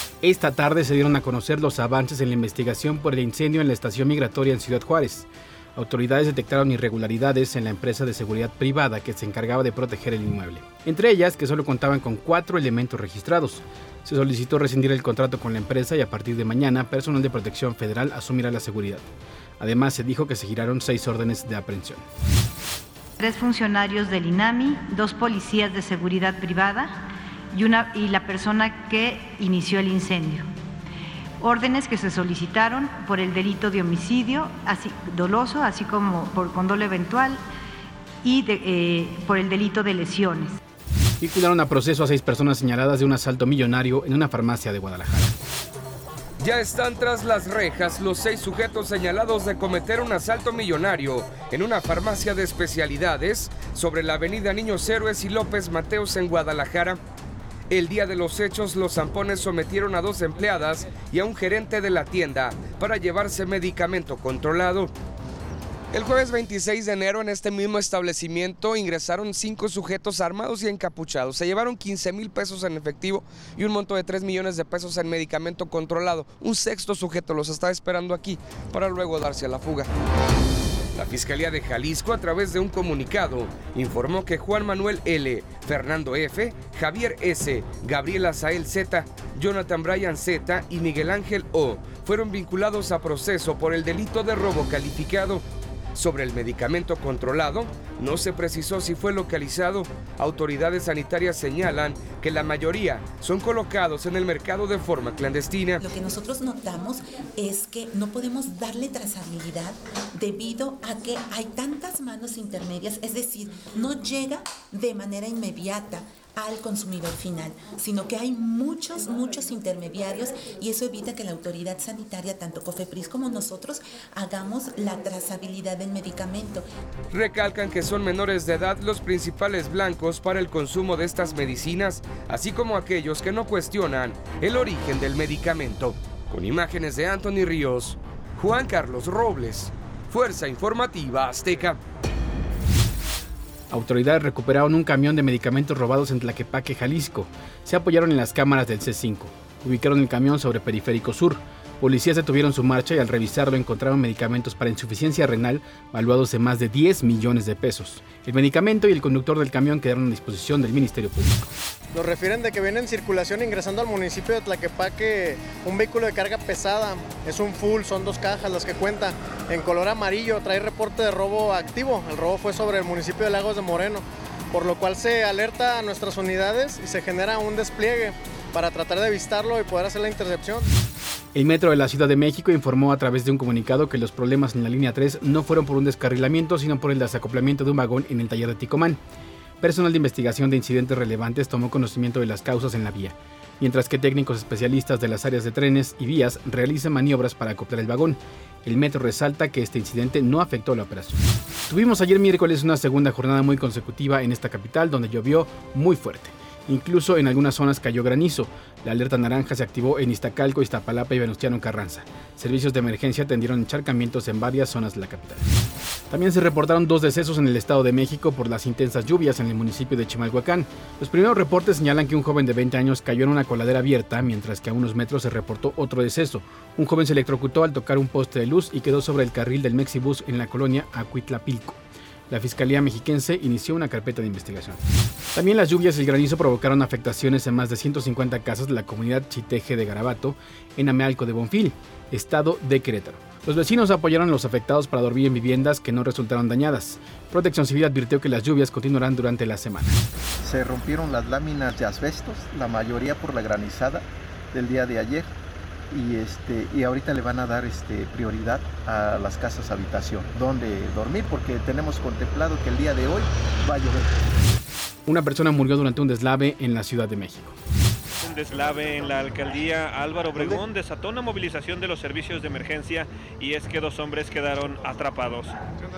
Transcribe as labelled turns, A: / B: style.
A: Esta tarde se dieron a conocer los avances en la investigación por el incendio en la estación migratoria en Ciudad Juárez. Autoridades detectaron irregularidades en la empresa de seguridad privada que se encargaba de proteger el inmueble. Entre ellas, que solo contaban con cuatro elementos registrados. Se solicitó rescindir el contrato con la empresa y a partir de mañana, personal de protección federal asumirá la seguridad. Además, se dijo que se giraron seis órdenes de aprehensión
B: tres funcionarios del INAMI, dos policías de seguridad privada y, una, y la persona que inició el incendio. Órdenes que se solicitaron por el delito de homicidio así, doloso, así como por condolo eventual y eh, por el delito de lesiones.
A: Vincularon a proceso a seis personas señaladas de un asalto millonario en una farmacia de Guadalajara.
C: Ya están tras las rejas los seis sujetos señalados de cometer un asalto millonario en una farmacia de especialidades sobre la avenida Niños Héroes y López Mateos en Guadalajara. El día de los hechos, los zampones sometieron a dos empleadas y a un gerente de la tienda para llevarse medicamento controlado. El jueves 26 de enero en este mismo establecimiento ingresaron cinco sujetos armados y encapuchados. Se llevaron 15 mil pesos en efectivo y un monto de 3 millones de pesos en medicamento controlado. Un sexto sujeto los estaba esperando aquí para luego darse a la fuga. La Fiscalía de Jalisco, a través de un comunicado, informó que Juan Manuel L., Fernando F., Javier S., Gabriela Sael Z., Jonathan Bryan Z. y Miguel Ángel O. fueron vinculados a proceso por el delito de robo calificado sobre el medicamento controlado, no se precisó si fue localizado. Autoridades sanitarias señalan que la mayoría son colocados en el mercado de forma clandestina.
D: Lo que nosotros notamos es que no podemos darle trazabilidad debido a que hay tantas manos intermedias, es decir, no llega de manera inmediata al consumidor final, sino que hay muchos, muchos intermediarios y eso evita que la autoridad sanitaria, tanto COFEPRIS como nosotros, hagamos la trazabilidad del medicamento.
C: Recalcan que son menores de edad los principales blancos para el consumo de estas medicinas, así como aquellos que no cuestionan el origen del medicamento. Con imágenes de Anthony Ríos, Juan Carlos Robles, Fuerza Informativa Azteca.
A: Autoridades recuperaron un camión de medicamentos robados en Tlaquepaque, Jalisco. Se apoyaron en las cámaras del C5. Ubicaron el camión sobre Periférico Sur. Policías detuvieron su marcha y al revisarlo encontraron medicamentos para insuficiencia renal valuados en más de 10 millones de pesos. El medicamento y el conductor del camión quedaron a disposición del Ministerio Público.
E: Nos refieren de que viene en circulación ingresando al municipio de Tlaquepaque un vehículo de carga pesada. Es un full, son dos cajas las que cuenta. En color amarillo trae reporte de robo activo. El robo fue sobre el municipio de Lagos de Moreno, por lo cual se alerta a nuestras unidades y se genera un despliegue para tratar de avistarlo y poder hacer la intercepción.
A: El Metro de la Ciudad de México informó a través de un comunicado que los problemas en la línea 3 no fueron por un descarrilamiento, sino por el desacoplamiento de un vagón en el taller de Ticomán. Personal de investigación de incidentes relevantes tomó conocimiento de las causas en la vía, mientras que técnicos especialistas de las áreas de trenes y vías realizan maniobras para acoplar el vagón. El metro resalta que este incidente no afectó la operación. Tuvimos ayer miércoles una segunda jornada muy consecutiva en esta capital donde llovió muy fuerte. Incluso en algunas zonas cayó granizo. La alerta naranja se activó en Iztacalco, Iztapalapa y Venustiano Carranza. Servicios de emergencia atendieron encharcamientos en varias zonas de la capital. También se reportaron dos decesos en el Estado de México por las intensas lluvias en el municipio de Chimalhuacán. Los primeros reportes señalan que un joven de 20 años cayó en una coladera abierta, mientras que a unos metros se reportó otro deceso. Un joven se electrocutó al tocar un poste de luz y quedó sobre el carril del Mexibus en la colonia Acuitlapilco la Fiscalía Mexiquense inició una carpeta de investigación. También las lluvias y el granizo provocaron afectaciones en más de 150 casas de la comunidad Chiteje de Garabato, en Amealco de Bonfil, estado de Querétaro. Los vecinos apoyaron a los afectados para dormir en viviendas que no resultaron dañadas. Protección Civil advirtió que las lluvias continuarán durante la semana.
F: Se rompieron las láminas de asbestos, la mayoría por la granizada del día de ayer y este y ahorita le van a dar este prioridad a las casas habitación donde dormir porque tenemos contemplado que el día de hoy va a llover.
A: Una persona murió durante un deslave en la Ciudad de México.
G: Un deslave en la alcaldía Álvaro Obregón desató una movilización de los servicios de emergencia y es que dos hombres quedaron atrapados.